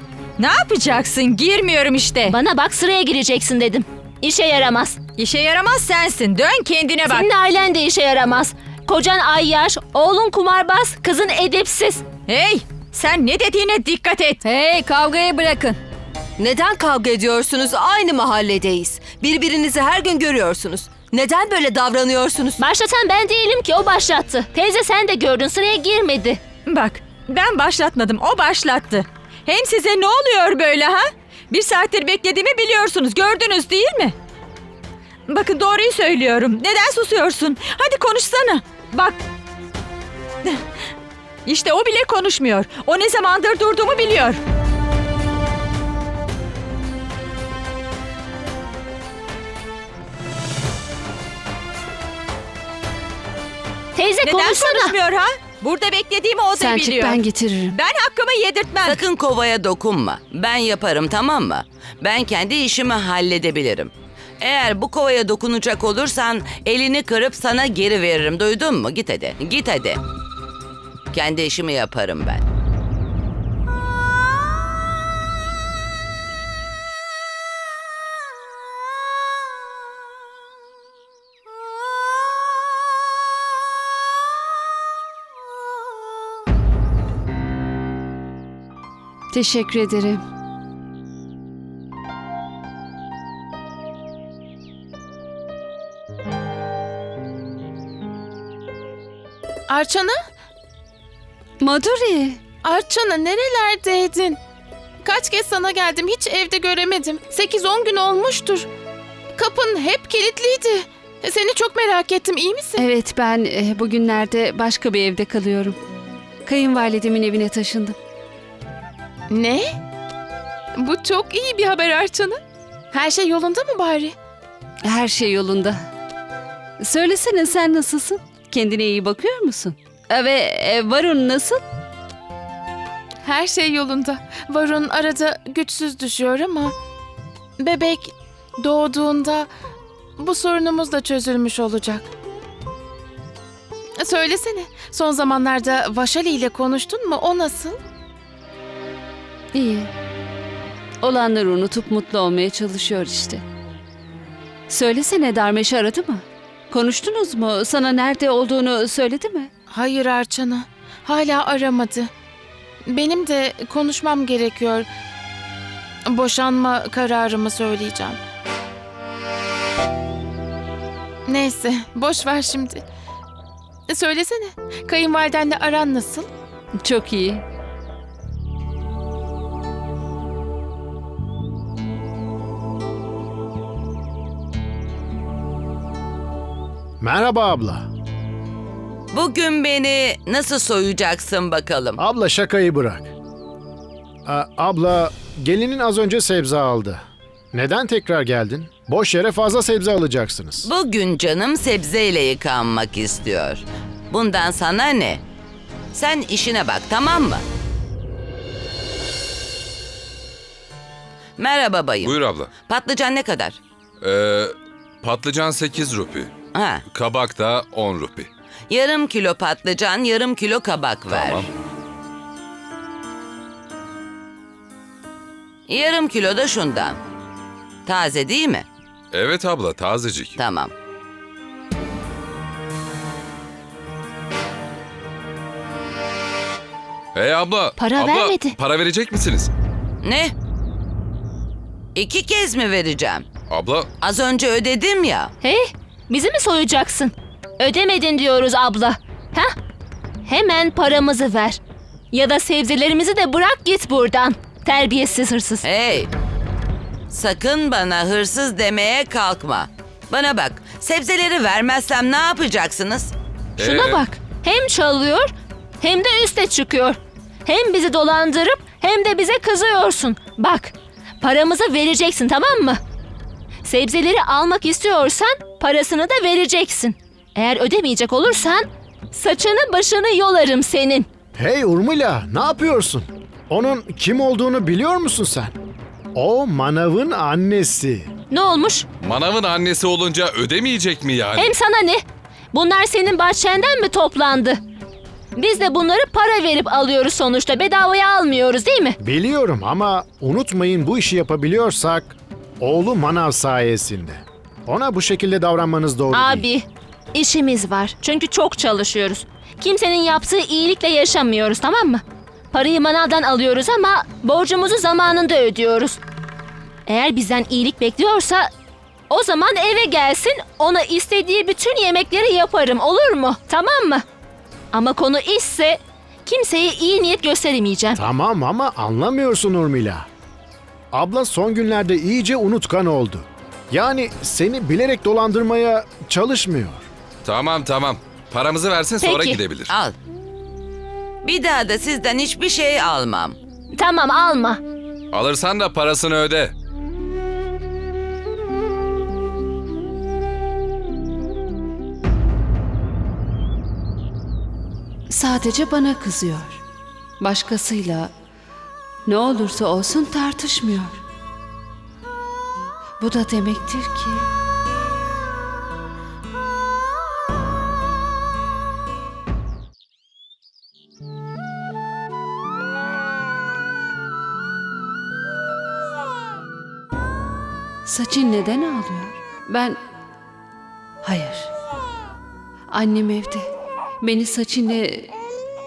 Ne yapacaksın? Girmiyorum işte. Bana bak sıraya gireceksin dedim. İşe yaramaz. İşe yaramaz sensin. Dön kendine bak. Senin ailen de işe yaramaz. Kocan ayyaş, oğlun kumarbaz, kızın edepsiz. Hey! Sen ne dediğine dikkat et. Hey kavgayı bırakın. Neden kavga ediyorsunuz? Aynı mahalledeyiz. Birbirinizi her gün görüyorsunuz. Neden böyle davranıyorsunuz? Başlatan ben değilim ki o başlattı. Teyze sen de gördün sıraya girmedi. Bak, ben başlatmadım. O başlattı. Hem size ne oluyor böyle ha? Bir saattir beklediğimi biliyorsunuz. Gördünüz değil mi? Bakın doğruyu söylüyorum. Neden susuyorsun? Hadi konuşsana. Bak. İşte o bile konuşmuyor. O ne zamandır durduğumu biliyor. Teyze Neden konuşsana. konuşmuyor ha? Burada beklediğimi o da Sen çık biliyor. ben getiririm. Ben hakkımı yedirtmem. Sakın kovaya dokunma. Ben yaparım tamam mı? Ben kendi işimi halledebilirim. Eğer bu kovaya dokunacak olursan elini kırıp sana geri veririm. Duydun mu? Git hadi. Git hadi. Kendi işimi yaparım ben. Teşekkür ederim. Arçana? Maduri. Arçana nerelerdeydin? Kaç kez sana geldim hiç evde göremedim. 8-10 gün olmuştur. Kapın hep kilitliydi. Seni çok merak ettim iyi misin? Evet ben e, bugünlerde başka bir evde kalıyorum. Kayınvalidemin evine taşındım. Ne? Bu çok iyi bir haber Arçana. Her şey yolunda mı bari? Her şey yolunda. Söylesene sen nasılsın? Kendine iyi bakıyor musun? E, Ve e, Varun nasıl? Her şey yolunda. Varun arada güçsüz düşüyor ama... Bebek doğduğunda bu sorunumuz da çözülmüş olacak. Söylesene, son zamanlarda Vaşali ile konuştun mu? O nasıl? İyi. Olanları unutup mutlu olmaya çalışıyor işte. Söylesene Darmeş aradı mı? Konuştunuz mu? Sana nerede olduğunu söyledi mi? Hayır Arçana, hala aramadı. Benim de konuşmam gerekiyor. Boşanma kararımı söyleyeceğim. Neyse, boş ver şimdi. Söylesene, kayınvalidenle aran nasıl? Çok iyi. Merhaba abla. Bugün beni nasıl soyacaksın bakalım? Abla şakayı bırak. A- abla, gelinin az önce sebze aldı. Neden tekrar geldin? Boş yere fazla sebze alacaksınız. Bugün canım sebzeyle yıkanmak istiyor. Bundan sana ne? Sen işine bak tamam mı? Merhaba bayım. Buyur abla. Patlıcan ne kadar? Ee, patlıcan 8 rupi. Ha, Kabak da 10 rupi. yarım kilo patlıcan, yarım kilo kabak ver. Tamam. Yarım kilo da şundan. Taze değil mi? Evet abla tazecik. Tamam. Hey abla. Para abla, vermedi. Para verecek misiniz? Ne? İki kez mi vereceğim? Abla Az önce ödedim ya. Hey, bizi mi soyacaksın? Ödemedin diyoruz abla. Ha? Hemen paramızı ver. Ya da sebzelerimizi de bırak git buradan. Terbiyesiz hırsız. Hey! Sakın bana hırsız demeye kalkma. Bana bak, sebzeleri vermezsem ne yapacaksınız? Şuna Ee? bak. Hem çalıyor hem de üste çıkıyor. Hem bizi dolandırıp hem de bize kızıyorsun. Bak, paramızı vereceksin tamam mı? Sebzeleri almak istiyorsan parasını da vereceksin. Eğer ödemeyecek olursan saçını başını yolarım senin. Hey Urmila, ne yapıyorsun? Onun kim olduğunu biliyor musun sen? O manavın annesi. Ne olmuş? Manavın annesi olunca ödemeyecek mi yani? Hem sana ne? Bunlar senin bahçenden mi toplandı? Biz de bunları para verip alıyoruz sonuçta. Bedavaya almıyoruz değil mi? Biliyorum ama unutmayın bu işi yapabiliyorsak oğlu manav sayesinde. Ona bu şekilde davranmanız doğru değil. Abi, işimiz var. Çünkü çok çalışıyoruz. Kimsenin yaptığı iyilikle yaşamıyoruz tamam mı? Parayı manavdan alıyoruz ama borcumuzu zamanında ödüyoruz. Eğer bizden iyilik bekliyorsa o zaman eve gelsin ona istediği bütün yemekleri yaparım olur mu? Tamam mı? Ama konu işse kimseye iyi niyet gösteremeyeceğim. Tamam ama anlamıyorsun Urmila. Abla son günlerde iyice unutkan oldu. Yani seni bilerek dolandırmaya çalışmıyor. Tamam tamam. Paramızı versin sonra Peki. gidebilir. Al. Bir daha da sizden hiçbir şey almam. Tamam alma. Alırsan da parasını öde. Sadece bana kızıyor. Başkasıyla ne olursa olsun tartışmıyor. Bu da demektir ki Saçın neden ağlıyor? Ben... Hayır. Annem evde. Beni saçınla